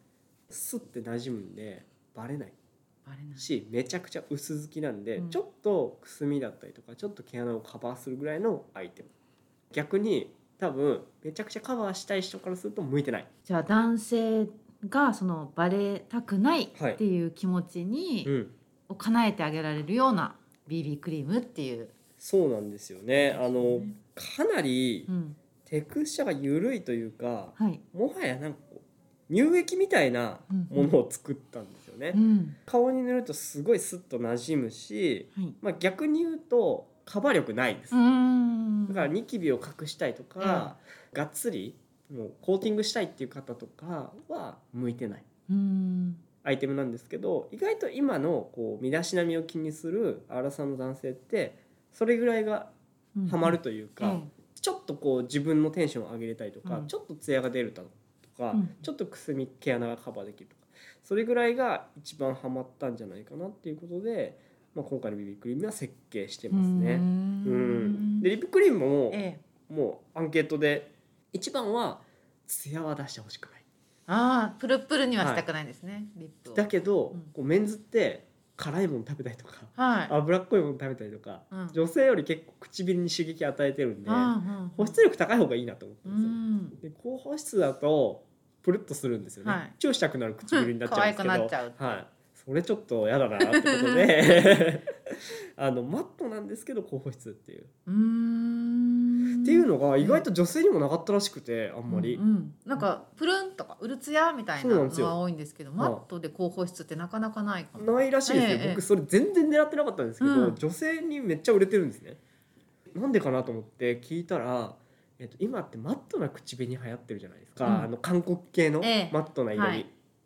スッて馴染むんでバレない。バレないしめちゃくちゃ薄付きなんで、うんちょっとくすみだったりとかちょっと毛穴をカバーするぐらいのアイテム逆に多分めちゃくちゃカバーしたい人からすると向いてない、じゃあ男性がそのバレたくないっていう気持ちに、うん、を叶えてあげられるような BB クリームっていう、そうなんですよねあのねかなりうん、テクスチャが緩いというかはい、もはやなんかこう乳液みたいなものを作ったんですよね、うん、顔に塗るとすごいスッと馴染むし、はい、まあ、逆に言うとカバー力ないですうーん、だからニキビを隠したいとか、がっつりもうコーティングしたいっていう方とかは向いてないうーん、アイテムなんですけど意外と今のこう身だしなみを気にするアラサーの男性ってそれぐらいがうんハマるというか、えちょっとこう自分のテンションを上げれたりとか、うんちょっとツヤが出るとか、うんちょっとくすみ毛穴がカバーできるとかそれぐらいが一番ハマったんじゃないかなっていうことで、まあ、今回のビビクリームは設計してえますうーね。うんんでリップクリームも、ええ、もうアンケートで一番はツヤは出してほしくないああ、プルプルにはしたくないんですね、リップを。だけど、うんこうメンズって辛いもの食べたりとか はい、脂っこいもの食べたりとか、うん女性より結構唇に刺激与えてるんで、あ保湿力高い方がいいなと思ってうるんん、ですよ、で高保湿だとプルッとするんですよね、はいチューしたくなる唇になっちゃうんですけど可愛くなっちゃうっていうはい、それちょっと嫌だなってこと であのマットなんですけど高保湿っていう、うーん、っていうのが意外と女性にもなかったらしくてあんまり、うんうんなんかプルンとかうるつやみたいなそうなんのですよは多いんですけどマットで高保湿ってなかなかないかも。ないらしいですね、ええ僕それ全然狙ってなかったんですけど、うん女性にめっちゃ売れてるんですねなんでかなと思って聞いたら、えっと、今ってマットな口紅流行ってるじゃないですか、うんあの韓国系のええマットな色に、はい